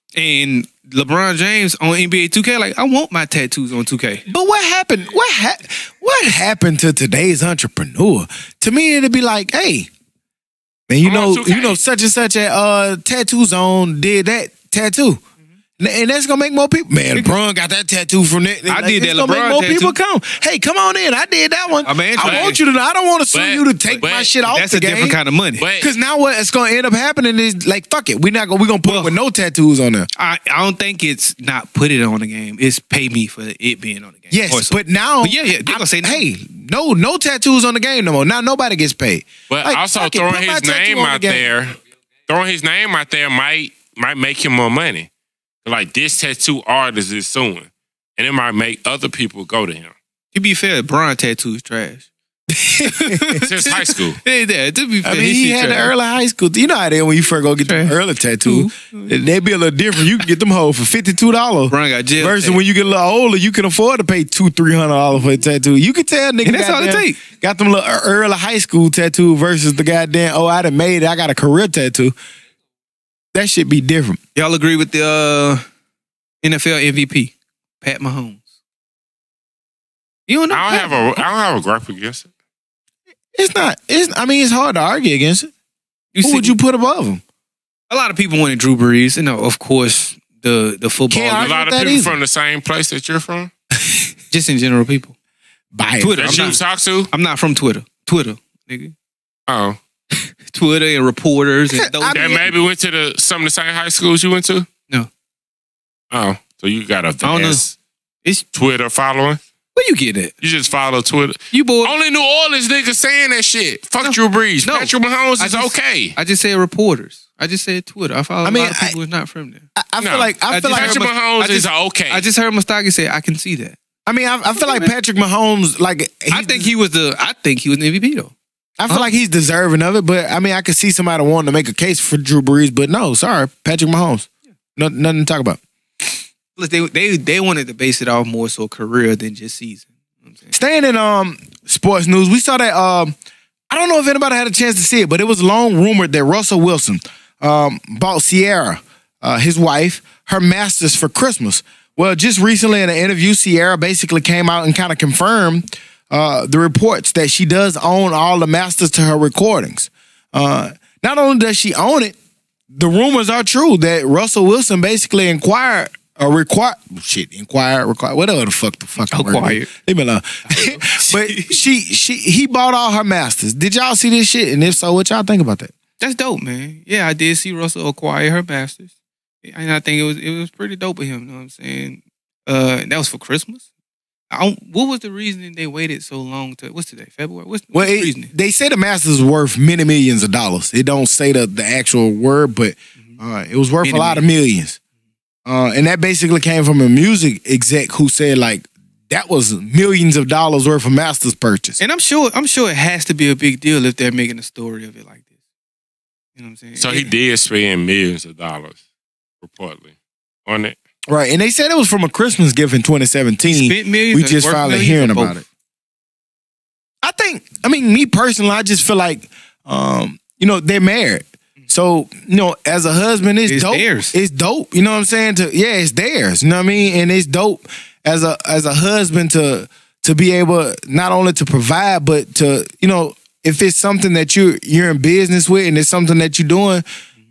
and LeBron James on NBA 2K, like I want my tattoos on 2K. But what happened? What ha- what happened to today's entrepreneur? To me, it'd be like, hey, man, you I'm know, you know, such and such a uh, tattoo zone did that tattoo. And- And that's gonna make more people. Man, LeBron got that tattoo from that. I Like, did it's that gonna LeBron make more tattoo. people come. Hey, come on in. I did that one. Uh, I mean, I but- want you to. know. I don't want to sue but- you to take but my shit off the game. That's the a different kind of money. Because now what's gonna end up happening is like, fuck it. We're not gonna. We're gonna put it with no tattoos on there. I, I don't think it's not put it on the game. It's pay me for it being on the game. Yes, Or so- but now, But yeah, yeah, they I'm- gonna say no. hey, no, no tattoos on the game no more. Now nobody gets paid. but Like, also fuck it, throwing his name on the out there, throwing his name out there might might make him more money. Like this tattoo artist is suing, and it might make other people go to him. to be fair, Bron tattoo is trash. Since high school. Yeah, yeah, to be fair, I mean, his he shit had the early high school. You know how they when you first go get the early tattoo, they be a little different. You can get them hoes for fifty two dollars. Bron got jail. Versus tape. when you get a little older, you can afford to pay two, three hundred dollars for a tattoo. You can tell nigga And that's all it take. Got them little early high school tattoo versus the goddamn oh I done made it. I got a career tattoo. That should be different. Y'all agree with the uh, NFL MVP, Pat Mahomes? You don't know? I don't Pat? have a I don't have a gripe against it. It's not. It's. I mean, it's hard to argue against it. You Who see, would you put above him? a lot of people wanted Drew Brees. You know, of course, the the football, Can't A argue lot of that people either. from the same place that you're from. just in general, people. Bias. Twitter. That I'm you not, talk to? I'm not from Twitter. Twitter, nigga. Oh, Twitter and reporters and those. I that mean- maybe went to the some of the same high schools you went to. No. Oh, So you got a don't know. vast It's Twitter following. where you get it? You just follow Twitter. You boy. Only New Orleans niggas saying that shit. Fuck Drew Brees. No. Patrick Mahomes I is just- okay. I just said reporters. I just said Twitter. I follow I mean, lot of I- people who's not from there. I, I No. feel like I I feel just like Patrick Mahomes I just- is okay. I just heard Mustaki say I can see that. I mean I, I feel like Patrick Mahomes like I think he was the. I think he was an MVP though. I feel like he's deserving of it, but I mean I could see somebody wanting to make a case for Drew Brees, but no, sorry, Patrick Mahomes. No, nothing to talk about. Plus, they they they wanted to base it off more so career than just season. You know I'm? Staying in um sports news, we saw that um I don't know if anybody had a chance to see it, but it was long rumored that Russell Wilson um bought Ciara, uh, his wife, her masters for Christmas. Well, just recently in an interview, Ciara basically came out and kind of confirmed uh, the reports that she does own all the masters to her recordings. Uh, not only does she own it, the rumors are true that Russell Wilson basically inquired or required shit, inquired, required, whatever the fuck the fuck. Acquired. Leave me alone. but she she he bought all her masters. Did y'all see this shit? And if so, what y'all think about that? That's dope, man. Yeah, I did see Russell acquire her masters, and I think it was it was pretty dope of him. You know what I'm saying? Uh, and that was for Christmas. I what was the reasoning they waited so long to? What's today? February. What's, Well, what's the it, reasoning? they say the masters worth many millions of dollars. It don't say the, the actual word, but uh, it was worth Many a lot of millions. Uh, and that basically came from a music exec who said like that was millions of dollars worth of masters purchase. And I'm sure I'm sure it has to be a big deal if they're making a story of it like this. You know what I'm saying? so he did spend millions of dollars, reportedly, on it. Right, and they said it was from a Christmas gift in 2017. spent millions. we just finally hearing about it. I think, I mean, me personally, I just feel like, um, you know, they're married. So, you know, as a husband, it's, It's dope. theirs. It's dope. You know what I'm saying? To yeah, it's theirs. You know what I mean? And it's dope as a as a husband to to be able not only to provide, but to, you know, if it's something that you're you're in business with and it's something that you're doing,